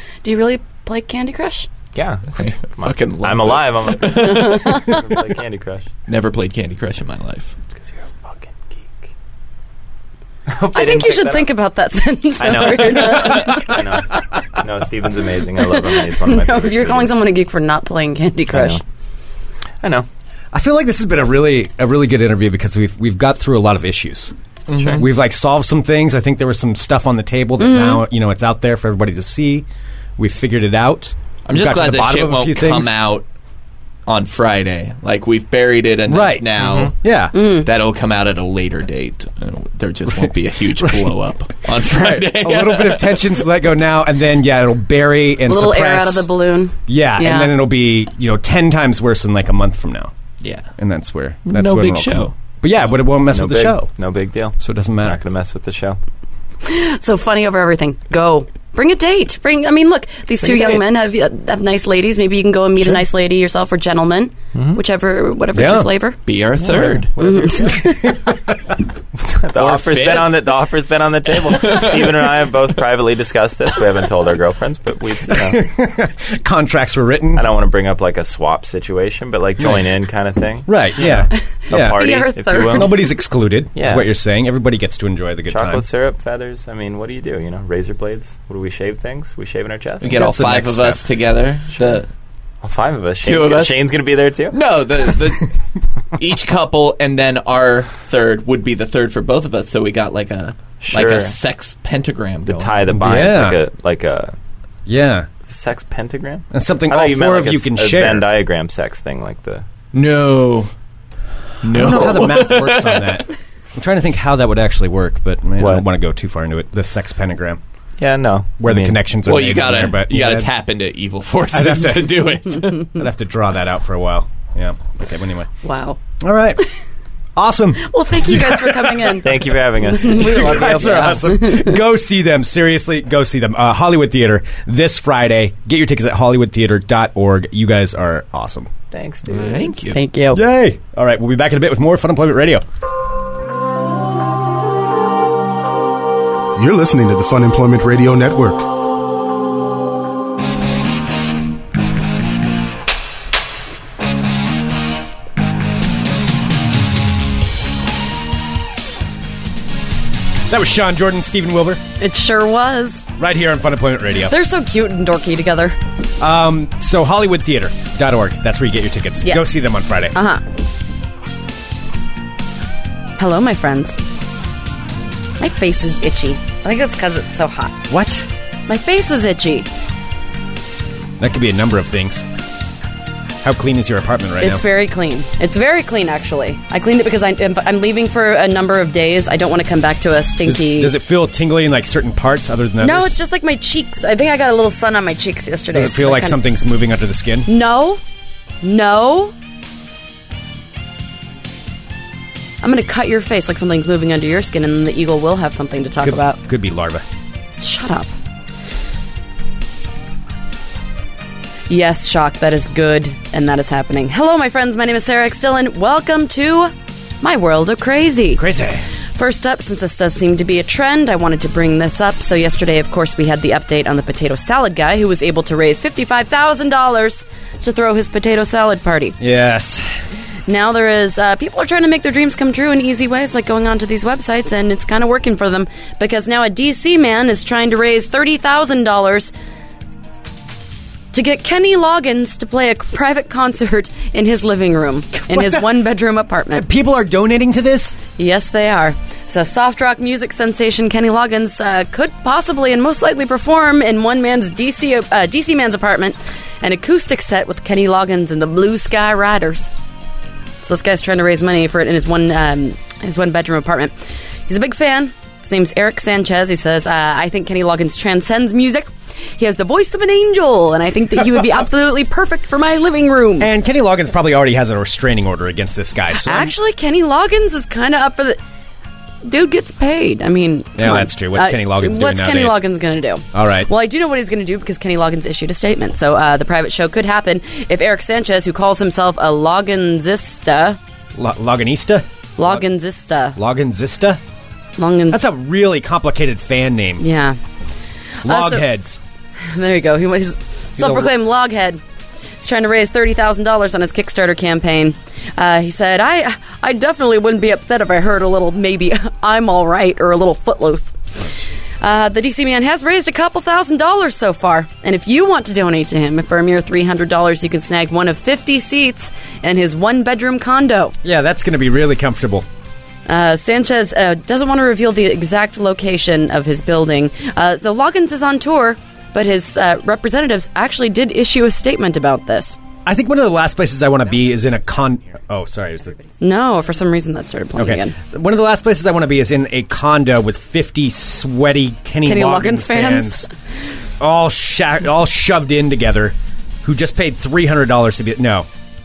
do you really play candy crush Yeah, Okay. Come on. Fucking loves I'm it. alive. I'm a I'm gonna play Candy Crush. Never played Candy Crush in my life. Because you're a fucking geek. i think you should think about that sentence I know. whether or not- I know. No, Steven's amazing. I love him. He's one of my no, favorite if you're calling comedians. someone a geek for not playing candy crush I know. I feel like this has been a really a really good interview because we've we've got through a lot of issues. I know. Sure. We've like solved some things. I think there was some stuff on the table Mm-hmm. that now you know it's out there for everybody to see. We figured it out. I'm We've just got to the glad that bottom shit of a won't few come things. out on Friday. Like we've buried it enough Right. Mm-hmm. now. Yeah, That'll come out at a later date. Uh, there just won't be a huge blow up on Friday. a little bit of tensions let go now, and then yeah, it'll bury and a little suppress. air out of the balloon Yeah, Yeah. and then it'll be you know ten times worse in like a month from now, yeah. and that's where that's No when big it'll come show. out. But yeah, but it won't mess no with big, the show, No big deal. so it doesn't I'm matter. not going to mess with the show. So funny over everything. Go. Bring a date. Bring. I mean, look, these two a young date. men have have nice ladies. Maybe you can go and meet a nice lady yourself or gentleman, Mm-hmm. whichever, whatever's Yeah. your flavor. Be our third. The offer's fifth. been on the, the offer's been on the table. Steven and I have both privately discussed this. We haven't told our girlfriends, but we. You know, Contracts were written, I don't want to bring up like a swap situation, but like join in kind of thing. right? Yeah, A yeah. party, Be our if you third. will. Nobody's excluded. Yeah. Is what you're saying. Everybody gets to enjoy the good Chocolate time. syrup, feathers. I mean, what do you do? You know, razor blades. What do we shave things? We shave in our chest. We get all That's the five next of us together. The all five of us. Two Shane's of gonna- us. Shane's going to be there too. no, the the each couple and then our third would be the third for both of us. So we got like a like Sure. a sex pentagram. The going. tie that binds Yeah. like a like a Yeah, sex pentagram. and something I thought all you meant four like of a, you s- can a share. Venn diagram sex thing, like the No, no. I don't know how the math works on that. I'm trying to think how that would actually work, but man, I What? don't want to go too far into it. The sex pentagram, yeah, no, where I the mean, connections are. well, you made gotta in there, but you yeah, gotta I'd- tap into evil I'd have forces to- to do it. I'd have to draw that out for a while. Yeah. Okay. But anyway, Wow. all right. Awesome. Well, thank you guys for coming in. Thank you for having us. We You love you. guys are awesome. go see them. Seriously, go see them. Uh, Hollywood Theater this Friday. Get your tickets at hollywoodtheater.org. You guys are awesome. Thanks, dude. Thank you. Thank you. Yay. All right, we'll be back in a bit with more Fun Employment Radio. You're listening to the Fun Employment Radio Network. That was Sean Jordan, Stephen Wilbur, It sure was. right here on Fun Employment Radio. They're so cute and dorky together. So hollywoodtheater.org. That's where you get your tickets. Yes. Go see them on Friday. Uh huh. Hello, my friends. My face is itchy. I think that's because it's so hot. What? My face is itchy. That could be a number of things. How clean is your apartment right It's now? very clean. It's very clean, actually. I cleaned it because I, I'm leaving for a number of days. I don't want to come back to a Does, stinky. does it feel tingly in like certain parts other than others? no, it's just like my cheeks. I think I got a little sun on my cheeks yesterday. Does it so feel that like kinda- something's moving under the skin? No, no. I'm gonna cut your face like something's moving under your skin, and then the eagle will have something to talk Could, about. could be larva. Shut up. Yes, shock. That is good, and that is happening. Hello, my friends. My name is Sarah X. Dillon. Welcome to my world of crazy. Crazy. First up, since this does seem to be a trend, I wanted to bring this up. So, yesterday, of course, we had the update on the potato salad guy who was able to raise $55,000 to throw his potato salad party. Yes. Now there is, uh, people are trying to make their dreams come true in easy ways, like going onto these websites, and it's kind of working for them because now a DC man is trying to raise $30,000 to get Kenny Loggins to play a private concert in his living room, in his one bedroom apartment. People are donating to this? Yes, they are. So, soft rock music sensation Kenny Loggins uh, could possibly and most likely perform in one man's DC uh, DC man's apartment, an acoustic set with Kenny Loggins and the Blue Sky Riders. So this guy's trying to raise money for it in his one um, his one bedroom apartment. He's a big fan. His name's Eric Sanchez. He says, uh, "I think Kenny Loggins transcends music. He has the voice of an angel, and I think that he would be absolutely perfect for my living room." And Kenny Loggins probably already has a restraining order against this guy. So Actually, Kenny Loggins is kind of up for the. Dude gets paid. I mean, come Yeah, on. Uh, that's true. What's Kenny Loggins doing What's Kenny nowadays? Loggins going to do? All right. Well, I do know what he's going to do because Kenny Loggins issued a statement. So uh, the private show could happen if Eric Sanchez, who calls himself a Logginsista, Lo- Loganista? Logginsista, Loganzista? Loggins. That's a really complicated fan name. yeah. Uh, so- Logheads. There you go. He was self-proclaimed loghead. He's trying to raise thirty thousand dollars on his Kickstarter campaign. Uh, he said, "I, I definitely wouldn't be upset if I heard a little maybe I'm all right or a little footloose." Uh, the DC man has raised a couple thousand dollars so far, and if you want to donate to him for a mere three hundred dollars, you can snag one of fifty seats in his one-bedroom condo. yeah, that's going to be really comfortable. Uh, Sanchez uh, doesn't want to reveal the exact location of his building. Uh, so Loggins is on tour, but his uh, representatives actually did issue a statement about this. I think one of the last places I want to be is in a con. Oh, sorry. It was the- No, for some reason that started playing Okay. again. One of the last places I want to be is in a condo with 50 sweaty Kenny, Kenny Loggins, Loggins fans. all sha- all shoved in together who just paid $300 to be No.